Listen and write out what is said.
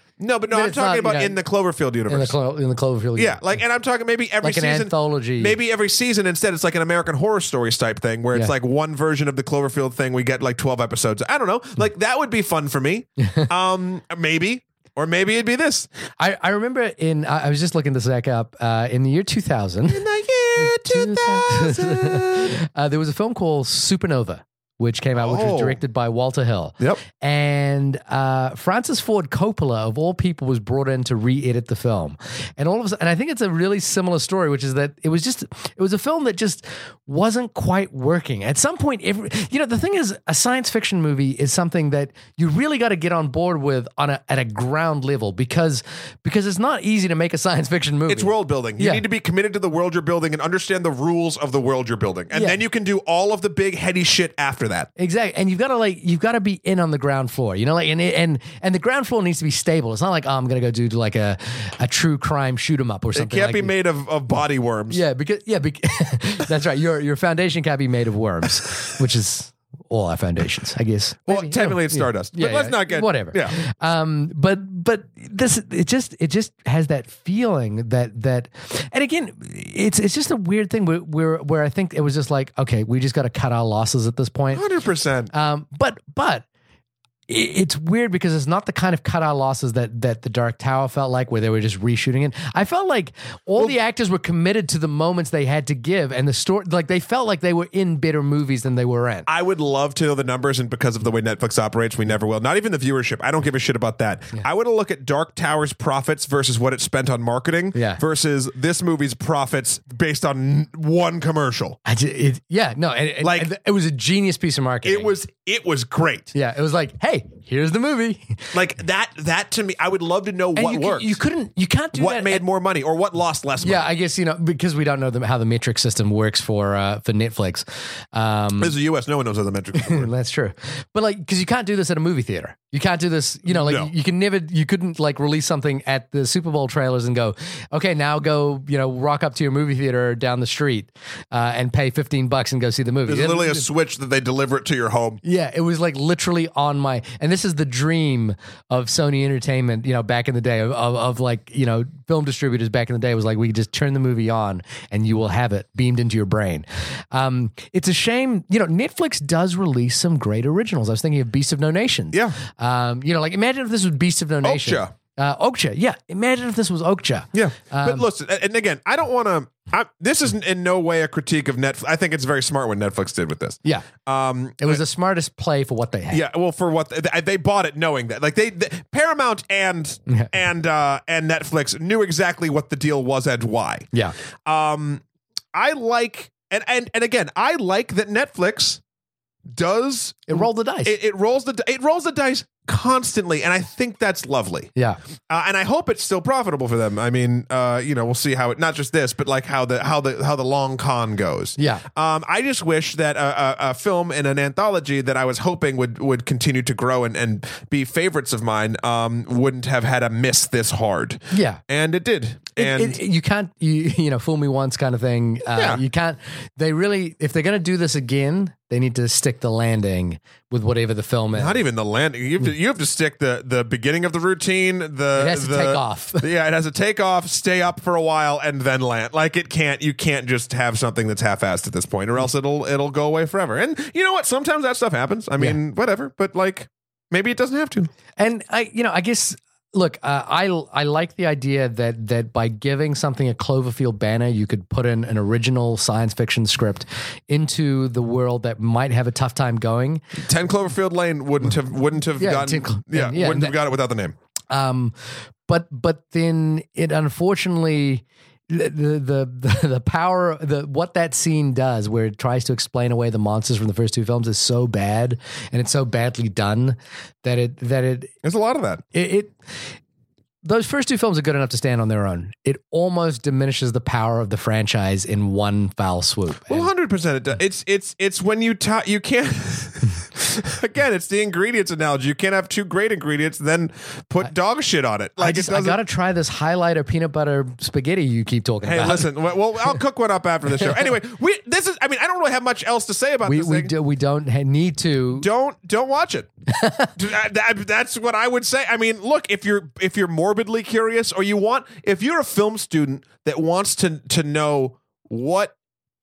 No, but no, But I'm it's not, talking you about know, in the Cloverfield universe. in the, Clo- in the cloverfield Yeah, like, and I'm talking maybe every like an season, anthology maybe every season instead, it's like an American Horror Stories type thing where it's Yeah. like one version of the Cloverfield thing. We get like 12 episodes. I don't know. Hmm. Like that would be fun for me. um, maybe, or maybe it'd be this I, I remember in I I was just looking this back up uh, in the year 2000 in the year 2000. uh, there was a film called Supernova which came out which Oh. was directed by Walter Hill yep. and uh, Francis Ford Coppola, of all people, was brought in to re-edit the film, and all of a sudden, and I think it's a really similar story, which is that it was just it was a film that just wasn't quite working. At some point, every you know the thing is, a science fiction movie is something that you really got to get on board with on a, at a ground level because because it's not easy to make a science fiction movie. It's world building. You Yeah. need to be committed to the world you're building and understand the rules of the world you're building. And Yeah. then you can do all of the big heady shit after that. Exactly, and you've got to like you've got to be in on the ground floor, you know, like and and and the ground floor needs to be stable. It's not like oh, I'm gonna go do like a a true crime shoot 'em up or It something. can't like be made of, of body worms. Yeah, because yeah, bec- that's right. Your your foundation can't be made of worms, which is all our foundations, I guess. Well, Maybe, technically yeah, it's yeah. Stardust, but let's not get- whatever. yeah. Um, but but this it just it just has that feeling that that, and again, it's it's just a weird thing where where, where I think it was just like okay, we just got to cut our losses at this point. Hundred percent. Um, but but i- it's weird because it's not the kind of cut out losses that that the Dark Tower felt like, where they were just reshooting it. I felt like all the actors were committed to the moments they had to give, and the story, like they felt like they were in better movies than they were in. I would love to know the numbers, and because of the way Netflix operates, we never will. Not even the viewership. I don't give a shit about that. I would look at Dark Tower's profits versus what it spent on marketing Yeah. versus this movie's profits based on one commercial. I ju- it, yeah, no, and, and- Like- and it was a genius piece of marketing. It was it was great. yeah, it was like, hey, here's the movie. Like that that to me, I would love to know And what you, c- worked, You couldn't. You can't do what that. made at- more money, or what lost less money. yeah, I guess you know because we don't know the, how the metric system works for uh, for Netflix. Um, This is the U.S. No one knows how the metrics work. That's true. But like, because you can't do this at a movie theater. You can't do this. You know, like No. you, can never. You couldn't like release something at the Super Bowl trailers and go, okay, now go. You know, rock up to your movie theater down the street uh, and pay fifteen bucks and go see the movie. There's It- literally a switch that they deliver it to your home. yeah, it was like literally on my, and this is the dream of Sony Entertainment, you know, back in the day of, of, of like, you know, film distributors back in the day was like, we could just turn the movie on and you will have it beamed into your brain. Um, it's a shame, you know, Netflix does release some great originals. I was thinking of Beast of No Nation. Yeah. Um, you know, like imagine if this was Beast of No Nation. Okja. Uh, Okja. Yeah. Imagine if this was Okja. Uh, Yeah, Um, but listen, a- and again, I don't want to. This is in no way a critique of Netflix. I think it's very smart what Netflix did with this. Yeah. Um, It was the smartest play for what they had. Yeah, well, for what they, they bought it, knowing that, like they, they Paramount and Yeah. and uh, and Netflix knew exactly what the deal was and why. Yeah. Um, I like and and and again, I like that Netflix does It rolled the dice. it, it rolls the di- it rolls the dice constantly, and I think that's lovely. yeah. Uh, and I hope it's still profitable for them. I mean, uh, you know, we'll see how it not just this, but like how the how the how the long con goes. Yeah. Um, I just wish that a, a, a film and an anthology that I was hoping would would continue to grow and, and be favorites of mine um, wouldn't have had a miss this hard. Yeah. And it did. It- And it- you can't you you know fool me once kind of thing. Uh, Yeah. You can't. They really, if they're going to do this again, they need to stick the landing with whatever the film is. not even the landing. You have to, you have to stick the the beginning of the routine. The It has to the- take off. yeah, it has to take off, stay up for a while, and then land. Like it can't. You can't just have something that's half-assed at this point, or else it'll it'll go away forever. And you know what? Sometimes that stuff happens. I mean, whatever. But like, maybe it doesn't have to. And I, you know, I guess. Look, uh, I I like the idea that that by giving something a Cloverfield banner, you could put in an original science fiction script into the world that might have a tough time going. Ten Cloverfield Lane wouldn't have wouldn't have Yeah, gotten 10 Clo- yeah, yeah, wouldn't that- have got it without the name. Um, but but then it unfortunately the the the, the power the what that scene does where it tries to explain away the monsters from the first two films is so bad and it's so badly done that it that it There's a lot of that. it, it those first two films are good enough to stand on their own. It almost diminishes the power of the franchise in one foul swoop. Well, And- hundred percent. It does. It's it's it's when you ta- you can't. Again, it's the ingredients analogy. You can't have two great ingredients, then put dog shit on it. Like I just it I doesn't. gotta try this highlighter peanut butter spaghetti you keep talking Hey, about. listen. Well, well, I'll cook one up after the show. Anyway, we this is. I mean, I don't really have much else to say about we this we thing. do, we don't ha- need to don't don't watch it. That- that- that's what I would say. I mean, look if you're if you're morbidly curious or you want if you're a film student that wants to to know what